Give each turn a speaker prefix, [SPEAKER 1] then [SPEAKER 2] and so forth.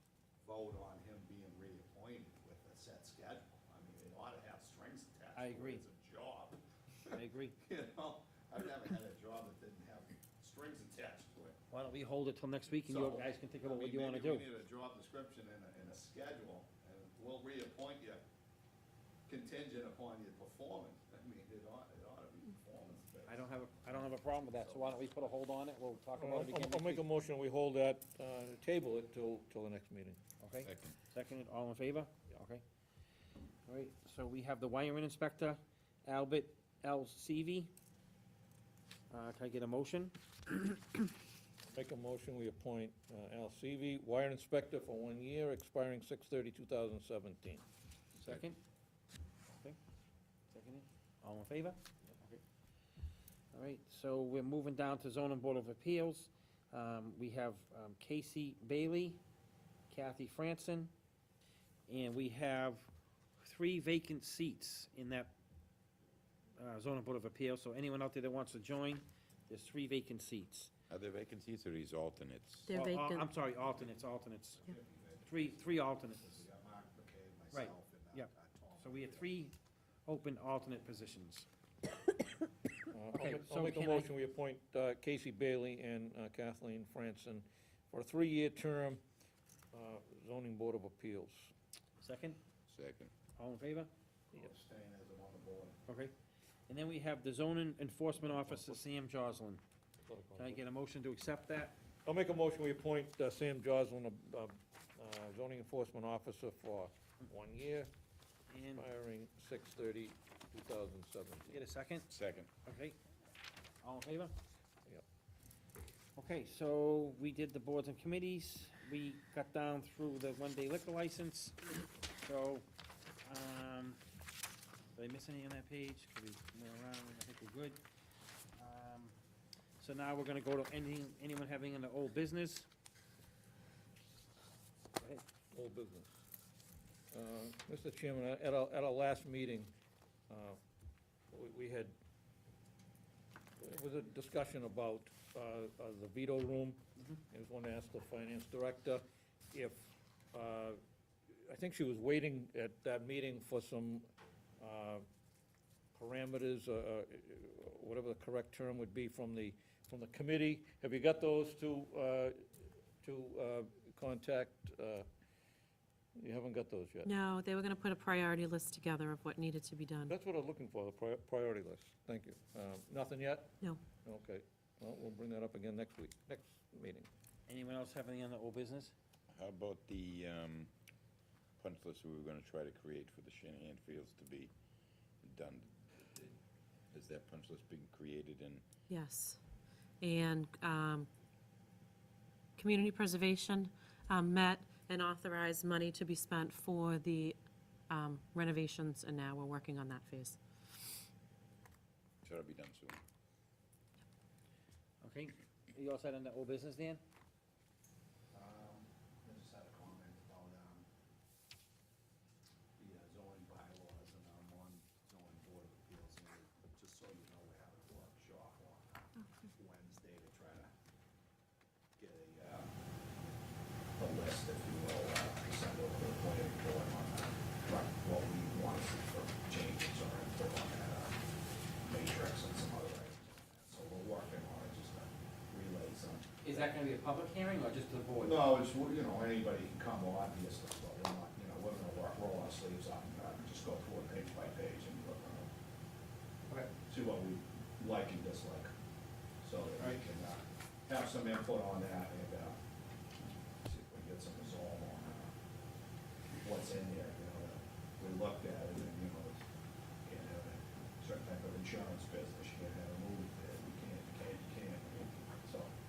[SPEAKER 1] vote on him being reappointed with a set schedule? I mean, it ought to have strings attached.
[SPEAKER 2] I
[SPEAKER 1] to it.
[SPEAKER 2] agree.
[SPEAKER 1] It's a job,
[SPEAKER 2] I agree.
[SPEAKER 1] you know? I've never had a job that didn't have strings attached to it.
[SPEAKER 2] Why don't we hold it till next week and you
[SPEAKER 1] So,
[SPEAKER 2] guys can think
[SPEAKER 1] I
[SPEAKER 2] about what
[SPEAKER 1] mean,
[SPEAKER 2] you wanna
[SPEAKER 1] Maybe
[SPEAKER 2] do?
[SPEAKER 1] we need a job description and a, and a schedule, and we'll reappoint you contingent upon your performance. I mean, it ought, it ought to be performance-based.
[SPEAKER 2] I don't have, a I don't have a problem with that, so why don't we put a hold on it, we'll talk about
[SPEAKER 3] I'll,
[SPEAKER 2] it again
[SPEAKER 3] I'll
[SPEAKER 2] next
[SPEAKER 3] make a
[SPEAKER 2] week.
[SPEAKER 3] motion, we hold that, uh, table it till, till the next meeting.
[SPEAKER 2] Okay, second, all in favor? Okay. All right, so we have the wiring inspector, Albert L. Seavey. Uh, can I get a motion?
[SPEAKER 3] Make a motion, we appoint uh, Al Seavey, wire inspector for one year, expiring 6/30, 2017.
[SPEAKER 2] Second? Okay. Second, all in favor? Okay. All right, so we're moving down to zoning board of appeals. Um, we have um, Casey Bailey, Kathy Franson, and we have three vacant seats in that uh, zoning board of appeals, so anyone out there that wants to join, there's three vacant seats.
[SPEAKER 4] Are there vacancies or is alternates?
[SPEAKER 5] They're
[SPEAKER 2] Oh, oh,
[SPEAKER 5] vacant.
[SPEAKER 2] I'm sorry, alternates, alternates.
[SPEAKER 5] Yeah.
[SPEAKER 2] Three, three alternates.
[SPEAKER 1] We got Mark McCabe,
[SPEAKER 2] Right,
[SPEAKER 1] myself, and
[SPEAKER 2] yeah.
[SPEAKER 1] uh, uh, Tom.
[SPEAKER 2] So we have three open alternate positions.
[SPEAKER 3] Uh, I'll
[SPEAKER 2] Okay,
[SPEAKER 3] make-
[SPEAKER 2] so
[SPEAKER 3] I'll make a
[SPEAKER 2] can I-
[SPEAKER 3] motion, we appoint uh, Casey Bailey and uh, Kathleen Franson for a three-year term, uh, zoning board of appeals.
[SPEAKER 2] Second,
[SPEAKER 4] Second.
[SPEAKER 2] all in favor?
[SPEAKER 1] I'll abstain as I'm on the board.
[SPEAKER 2] Okay. And then we have the zoning enforcement officer, Sam Joslin. Can I get a motion to accept that?
[SPEAKER 3] I'll make a motion, we appoint uh, Sam Joslin, uh, uh, zoning enforcement officer for one year,
[SPEAKER 2] And
[SPEAKER 3] expiring 2017.
[SPEAKER 2] get a second?
[SPEAKER 4] Second.
[SPEAKER 2] Okay. All in favor?
[SPEAKER 3] Yep.
[SPEAKER 2] Okay, so we did the boards and committees. We got down through the one-day liquor license. So, um, did I miss any on that page? Could we move around? I think we're good. Um, So now we're gonna go to anything, anyone having an old business? Go ahead.
[SPEAKER 3] Old business. Uh, Mr. Chairman, uh, at our, at our last meeting, uh, we- we had, it was a discussion about uh, uh, the veto room.
[SPEAKER 2] Mhm.
[SPEAKER 3] I was going to ask the finance director if, uh, I think she was waiting at that meeting for some uh, parameters, uh, uh, whatever the correct term would be, from the, from the committee. Have you got those to, uh, to uh, contact? uh, You haven't got those yet?
[SPEAKER 5] No, they were gonna put a priority list together of what needed to be done.
[SPEAKER 3] That's what I'm looking for, the prior- priority list. Thank you. Um, Nothing yet?
[SPEAKER 5] No.
[SPEAKER 3] Okay. Well, we'll bring that up again next week, next meeting.
[SPEAKER 2] Anyone else have any on the old business?
[SPEAKER 4] How about the um, punch list we were gonna try to create for the Shanahan Fields to be done? Has that punch list been created and
[SPEAKER 5] Yes. And um, Community Preservation um, met and authorized money to be spent for the um, renovations, and now we're working on that phase.
[SPEAKER 4] so it'll be done soon?
[SPEAKER 2] Okay, you all set on the old business, Dan?
[SPEAKER 1] Um, I just had a comment about, um, the uh, zoning bylaws and I'm on zoning board of appeals and we- just so you know, we're having a workshop on Wednesday to try to get a, uh, a list, if you will, uh, send over to the planning board on that, what what we want to see for changes or input on that, uh, matrix and some other items. on that. So we're working on it, just to relay some
[SPEAKER 2] Is that gonna be a public hearing or just the board?
[SPEAKER 1] no, it's, you know, anybody can come, well, obviously, but we're not, you know, we're gonna work, roll our sleeves up and uh, just go through it page by page and look, uh,
[SPEAKER 2] Okay.
[SPEAKER 1] see what we like and dislike. So that we can, uh, have some input on that and, uh, see if we get some resolve on, uh, what's in there, you know, that we looked at it and, you know, it's, you can't have a certain type of insurance business, you can't have a movie bid, you can't, you can't, you can't, I mean, so.